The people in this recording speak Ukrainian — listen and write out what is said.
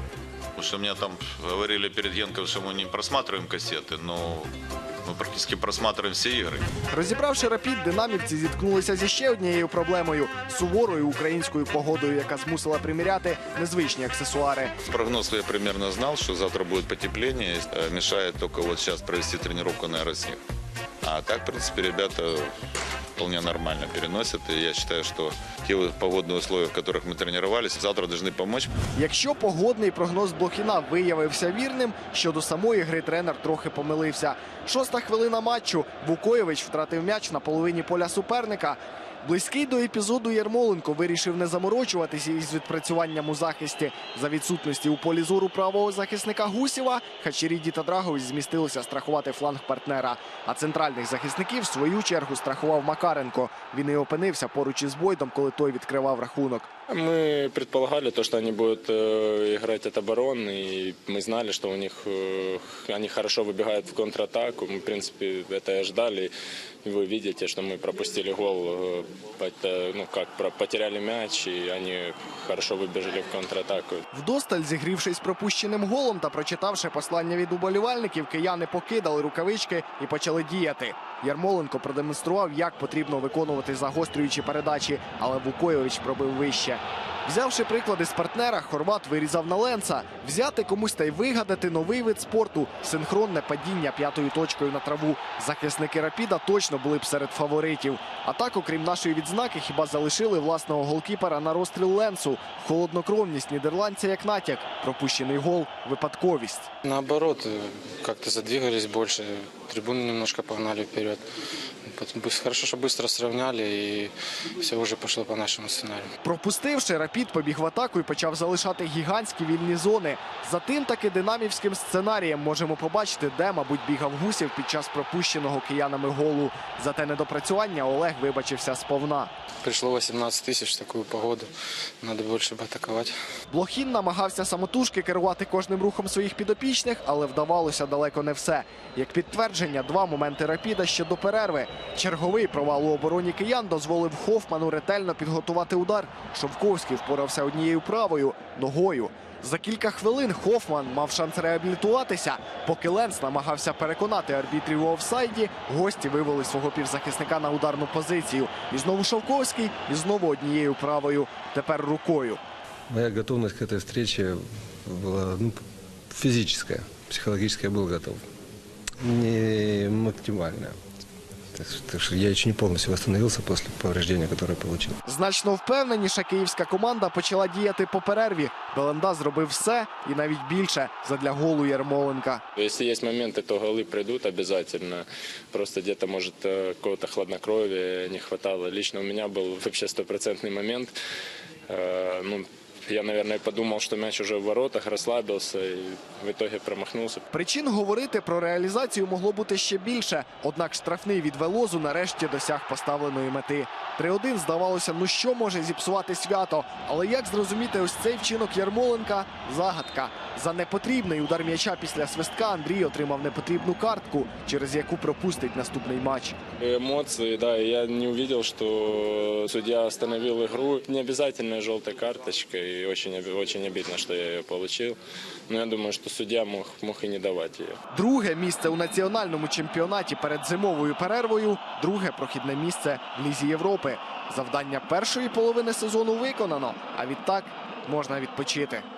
Потому что мне там говорили перед Генком, что мы не просматриваем кассеты, но ми практично просматриваємо всі ігри. Розібравши рапід, динамівці зіткнулися зі ще однією проблемою суворою українською погодою, яка змусила приміряти незвичні аксесуари. С прогнозу я примірно знав, що завтра буде потепління. Е, мішає тільки зараз провести тренування на аероснег. А так, в принципі, ребята вполне нормально переносят. И я считаю, що ті погодні условия, в яких ми тренувалися, завтра должны помочь. Якщо погодний прогноз Блохіна виявився вірним, щодо самої гри тренер трохи помилився. Шоста хвилина матчу Вукоєвич втратив м'яч на половині поля суперника. Близький до епізоду Ярмоленко вирішив не заморочуватися із відпрацюванням у захисті. За відсутності у полі зору правого захисника Гусєва Хачеріді та Драгович змістилися страхувати фланг партнера. А центральних захисників в свою чергу страхував Макаренко. Він і опинився поруч із Бойдом, коли той відкривав рахунок. Ми предполагали, що вони будуть е, грати від оборони, і ми знали, що у них е, вони хорошо вибігають в контратаку. Ми в принципі це чекали. Ви бачите, що ми пропустили гол е, ну как, потеряли мяч, и они хорошо выбежали в контратаку. Вдосталь зігрівшись пропущеним голом та прочитавши послання від уболівальників, кияни покидали рукавички і почали діяти. Ярмоленко продемонстрував, як потрібно виконувати загострюючі передачі, але Вукоєвич пробив вище. Взявши приклади з партнера, Хорват вирізав на Ленца. Взяти комусь та й вигадати новий вид спорту синхронне падіння п'ятою точкою на траву. Захисники Рапіда точно були б серед фаворитів. А так, окрім нашої відзнаки, хіба залишили власного голкіпера на розстріл Ленсу. Холоднокровність нідерландця як натяк. Пропущений гол випадковість. Наоборот, э, как-то задвигались больше, трибуны немножко погнали вперед. Хорошо, що швидко сравняли і все вже пішло по нашому сценарію. Пропустивши, рапід побіг в атаку і почав залишати гігантські вільні зони. За тим таки динамівським сценарієм можемо побачити, де, мабуть, бігав гусів під час пропущеного киянами голу. За те недопрацювання Олег вибачився сповна. Прийшло 18 тисяч таку погоду. Треба більше атакувати. Блохін намагався самотужки керувати кожним рухом своїх підопічних, але вдавалося далеко не все. Як підтвердження, два моменти рапіда ще до перерви. Черговий провал у обороні киян дозволив Хофману ретельно підготувати удар. Шовковський впорався однією правою ногою. За кілька хвилин Хофман мав шанс реабілітуватися. Поки Ленс намагався переконати арбітрів у офсайді, гості вивели свого півзахисника на ударну позицію. І знову Шовковський, і знову однією правою. Тепер рукою. Моя готовність до цієї зустрічі була ну, фізична, психологічна я був готовий. Не максимальна. Так, що я ще не повністю восстановився після повреждення, яке отримав, Значно впевненіша київська команда почала діяти по перерві. Беленда зробив все і навіть більше задля голу Ярмоленка. Якщо є моменти, то голи прийдуть обов'язково. Просто десь, може, кого-то хладнокрові не вистачало. Лично у мене був взагалі стопроцентний момент. Е, ну, я, наверное, подумал, что мяч уже в воротах, расслабился и в итоге промахнулся. Причин говорити про реалізацію могло бути ще більше. Однак штрафний від Велозу нарешті досяг поставленої мети. 3-1 здавалося, ну що може зіпсувати свято. Але як зрозуміти ось цей вчинок Ярмоленка? Загадка. За непотрібний удар м'яча після свистка Андрій отримав непотрібну картку, через яку пропустить наступний матч. Эмоции, да, я не увидел, что судья остановил игру. Не обязательная желтая карточка, и очень, очень обидно, что я ее получил. Но я думаю, что судья мог, мог и не давать ее. Друге місце у національному чемпіонаті перед зимовою перервою. Друге прохідне місце в Лізі Європи. Завдання першої половини сезону виконано, а відтак можна відпочити.